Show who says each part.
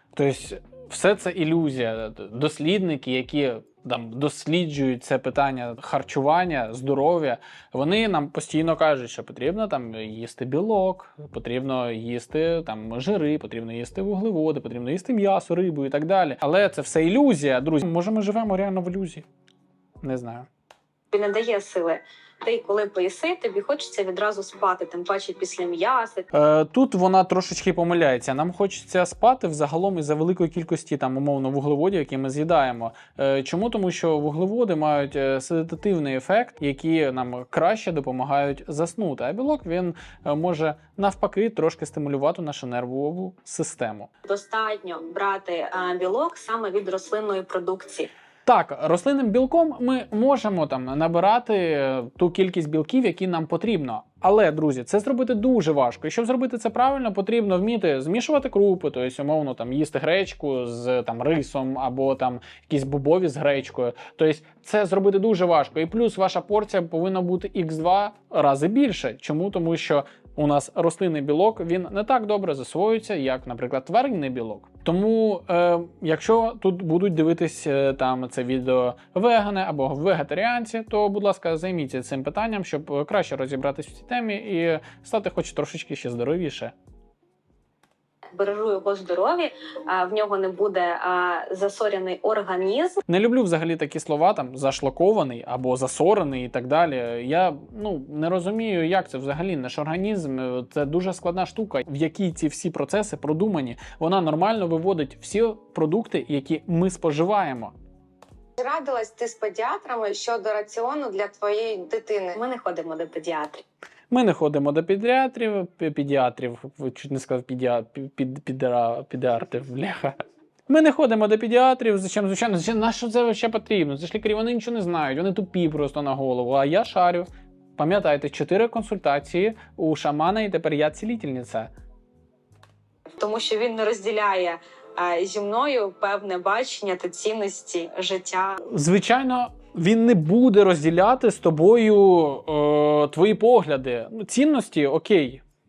Speaker 1: Тобто, все це ілюзія. Дослідники, які там досліджують це питання харчування, здоров'я, вони нам постійно кажуть, що потрібно там їсти білок, потрібно їсти там жири, потрібно їсти вуглеводи, потрібно їсти м'ясо, рибу і так далі. Але це все ілюзія, друзі. Може, ми живемо реально в ілюзії? Не знаю.
Speaker 2: Не дає сили. Ти коли поїси, тобі хочеться відразу спати, тим паче після м'яса.
Speaker 1: Е, тут вона трошечки помиляється. Нам хочеться спати взагалом із за великої кількості там умовно вуглеводів, які ми з'їдаємо. Е, чому? Тому що вуглеводи мають е, седативний ефект, які нам краще допомагають заснути. А білок він е, може навпаки трошки стимулювати нашу нервову систему.
Speaker 2: Достатньо брати а, білок саме від рослинної продукції.
Speaker 1: Так, рослинним білком ми можемо там набирати ту кількість білків, які нам потрібно. Але, друзі, це зробити дуже важко. І щоб зробити це правильно, потрібно вміти змішувати крупи, тобто, умовно, там їсти гречку з там рисом або там якісь бобові з гречкою. Тобто, це зробити дуже важко. І плюс ваша порція повинна бути x2 рази більше. Чому? Тому що у нас рослинний білок він не так добре засвоюється, як, наприклад, тваринний білок. Тому, е, якщо тут будуть дивитись е, там це відео вегани або вегетаріанці, то, будь ласка, займіться цим питанням, щоб е, краще розібратись в цій темі і стати хоч трошечки ще здоровіше.
Speaker 2: Бережу його здоров'я, а в нього не буде а, засоряний організм.
Speaker 1: Не люблю взагалі такі слова там зашлакований або засорений і так далі. Я ну не розумію, як це взагалі наш організм. е, Це дуже складна штука, в якій ці всі процеси продумані. Вона нормально виводить всі продукти, які ми споживаємо.
Speaker 3: Радилась ти з педіатрами щодо раціону для твоєї дитини.
Speaker 2: Ми не ходимо до педіатрів.
Speaker 1: Ми не ходимо до педіатрів, педіатрів, чуть не сказав педіатрів, бляха. Ми не ходимо до педіатрів, зачем, звичайно, на що це ще потрібно? Це ж лікарі, вони нічого не знають, вони тупі просто на голову. А я шарю. Пам'ятайте, чотири консультації у шамана, і тепер я цілительниця.
Speaker 2: тому що він не розділяє е, зі мною певне бачення та цінності життя.
Speaker 1: Звичайно, він не буде розділяти з тобою е, твої погляди. Ну, цінності, окей.